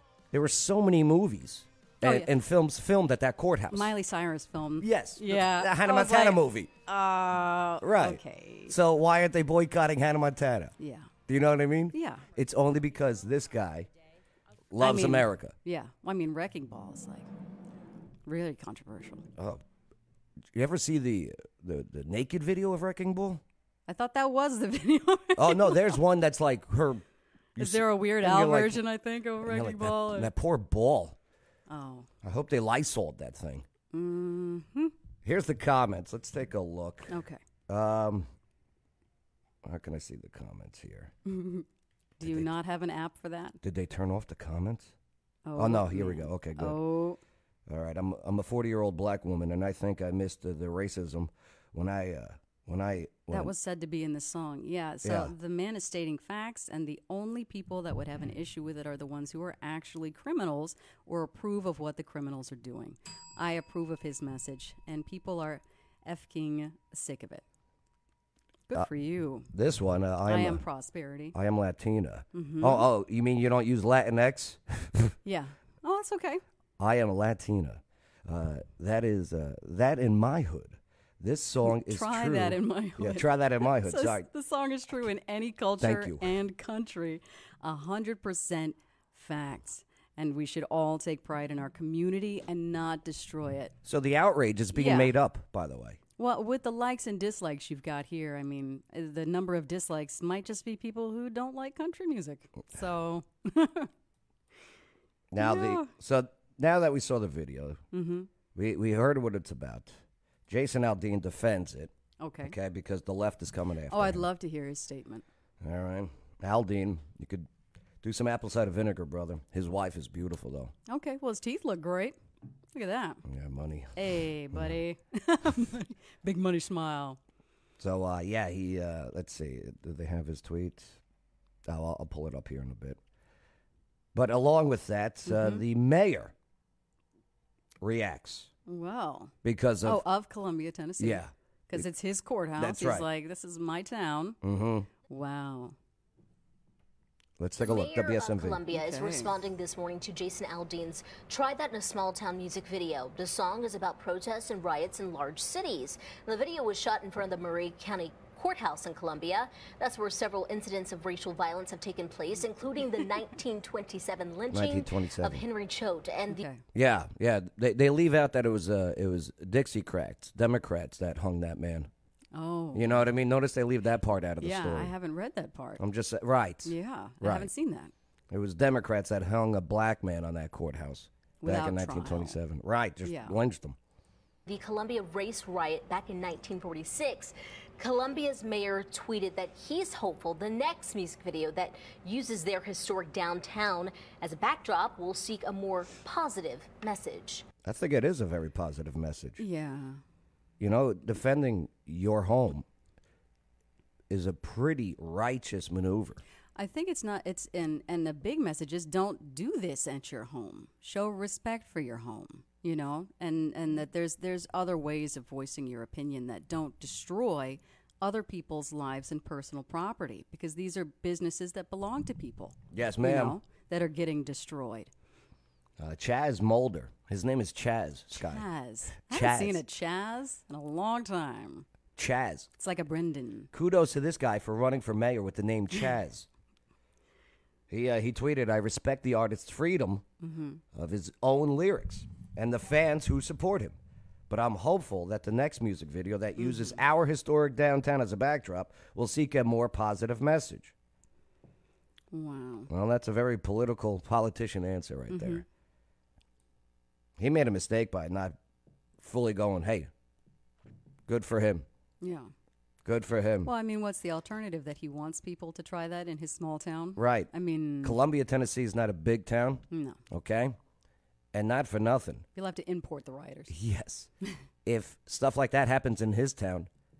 There were so many movies Oh, and, yeah. and films filmed at that courtehouse. Miley Cyrus film yes. yeah The Hannah I was Montana like, movie. uh, Right. okay So why aren't they boycotting Hannah Montana? yeah Do you know what I mean? Yeah. It's only because this guy loves mean- America. Yeah. Well, I mean, Wrecking Ball is like really controversial. Oh, you ever see the the, the naked video of Wrecking Bull? I thought that was the video. Oh no, there's one that's like her. you is see- there a Weird and Al you're like- version, I think, of and you're Wrecking like, that- Ball? that, and- poor ball. oh. I hope they lysoled that thing. Mm-hmm. Here's the comments. Let's take a look. Okay. Um, how can I see the comments here? Do you not have an app for that? Did they turn off the comments? Oh, no, here we man. go. Okay, good. Oh, All right, I'm I'm a 40 year old black woman, and I think I missed uh, the racism when I uh, when I when, that was said to be in the song. Yeah. So Yeah. the man is stating facts, and the only people that would have an issue with it are the ones who are actually criminals or approve of what the criminals are doing. I approve of his message, and people are effing sick of it. Good Uh, for you. this one. Uh, I am I I am prosperity. I am Latina. Mm-hmm. Oh oh, you mean you don't use Latinx? yeah. Oh, that's okay. I am Latina. Uh, that is uh, that in my hood. This song is try true. that in my Yeah, hood. try that in my hood. So s- Sorry. The song is true in any culture you. and country. A hundred percent facts. And we should all take pride in our community and not destroy it. So the outrage is being Yeah. made up, by the way. Well, with the likes and dislikes you've got here, I mean, uh, the number of dislikes might just be people who don't like country music. Oh. So, Now Yeah. Mm-hmm. the so now that we saw the video, we we heard what it's about. Jason Aldean defends it, okay. okay, because the left is coming after. Oh, I'd him. love to hear his statement. All right, Aldean, you could do some apple cider vinegar, brother. His wife is beautiful, though. Okay. Well, his teeth look great. Look at that. Yeah, money. Hey, buddy. Big money smile. So uh, yeah, he. Uh, let's see. Do they have his tweet? Oh, I'll, I'll pull it up here in a bit. But along with that, Mm-hmm. uh, the mayor reacts Wow. because of oh, of Columbia, Tennessee. yeah. Because it's his courthouse. That's He's right. like, this is my town. Mm-hmm. Wow. Let's take a look. Mayor of WSMV. Columbia is Okay. responding this morning to Jason Aldean's "Try That in a Small Town" music video. The song is about protests and riots in large cities. The video was shot in front of the Murray County Courthouse in Columbia. That's where several incidents of racial violence have taken place, including the 1927 lynching of 1927. Henry Choate and the Okay. Yeah, yeah. They they leave out that it was uh it was Dixiecrats, Democrats that hung that man. Oh. You know what I mean? Notice they leave that part out of the Yeah, story. I haven't read that part. I'm just sa- right. yeah. I Right. haven't seen that. It was Democrats that hung a black man on that courthouse back in Without trial. 1927. Right, just Yeah. lynched him. the Columbia race riot back in 1946, Columbia's mayor tweeted that he's hopeful the next music video that uses their historic downtown as a backdrop will seek a more positive message. I think it is a very positive message. Yeah. You know, defending your home is a pretty righteous maneuver. I think it's not, it's, and, and the big message is don't do this at your home. Show respect for your home, you know, and, and that there's, there's other ways of voicing your opinion that don't destroy other people's lives and personal property because these are businesses that belong to people, Yes, you ma'am. know, that are getting destroyed. Uh, Chaz Mulder. His name is Chaz Sky. Chaz. I haven't seen Chaz. a Chaz in a long time. Chaz. It's like a Brendan. Kudos to this guy for running for mayor with the name Chaz. he uh, he tweeted, "I respect the artist's freedom of his own lyrics and the fans who support him, but I'm hopeful that the next music video that uses our historic downtown as a backdrop will seek a more positive message." Wow. Well, that's a very political politician answer right Mm-hmm. there. He made a mistake by not fully going, "Hey, good for him, Yeah. good for him." Well, I mean, what's the alternative that he wants people to try that in his small town? right. I mean, Columbia, Tennessee is not a big town. no. okay? And not for nothing. You'll have to import the rioters. Yes. if stuff like that happens in his town,